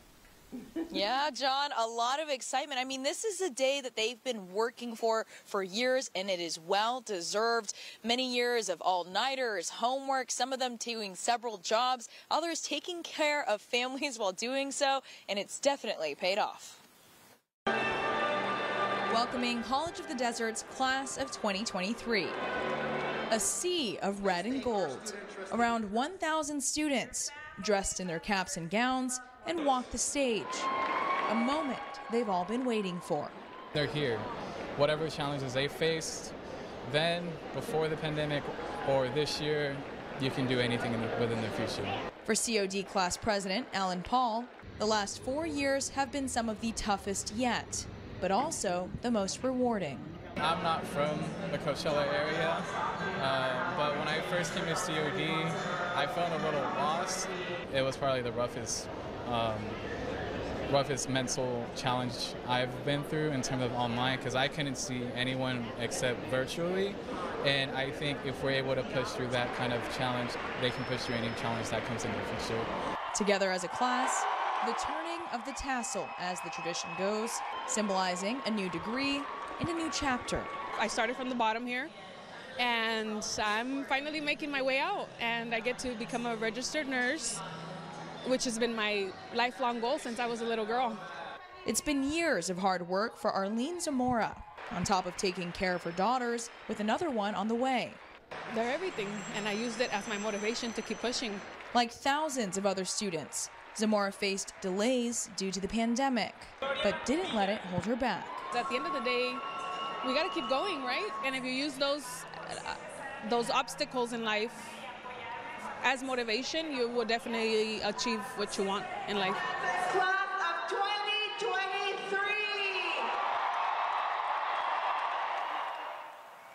Yeah, John, a lot of excitement. I mean, this is a day that they've been working for for years, and it is well deserved. Many years of all nighters, homework, some of them doing several jobs, others taking care of families while doing so, and it's definitely paid off. Welcoming College of the Desert's class of 2023. A sea of red and gold. Around 1,000 students dressed in their caps and gowns and walk the stage. A moment they've all been waiting for. They're here. Whatever challenges they faced then, before the pandemic, or this year, you can do anything in the, within the future. For COD class president Alan Paul, the last four years have been some of the toughest yet, but also the most rewarding. I'm not from the Coachella area, uh, but when I first came to COD, I felt a little lost. It was probably the roughest um, roughest mental challenge I've been through in terms of online because I couldn't see anyone except virtually. And I think if we're able to push through that kind of challenge, they can push through any challenge that comes in the future. Together as a class, the turning of the tassel, as the tradition goes, symbolizing a new degree and a new chapter. I started from the bottom here, and I'm finally making my way out, and I get to become a registered nurse which has been my lifelong goal since I was a little girl. It's been years of hard work for Arlene Zamora, on top of taking care of her daughters with another one on the way. They're everything, and I used it as my motivation to keep pushing. Like thousands of other students, Zamora faced delays due to the pandemic, but didn't let it hold her back. At the end of the day, we got to keep going, right? And if you use those uh, those obstacles in life as motivation, you will definitely achieve what you want in life.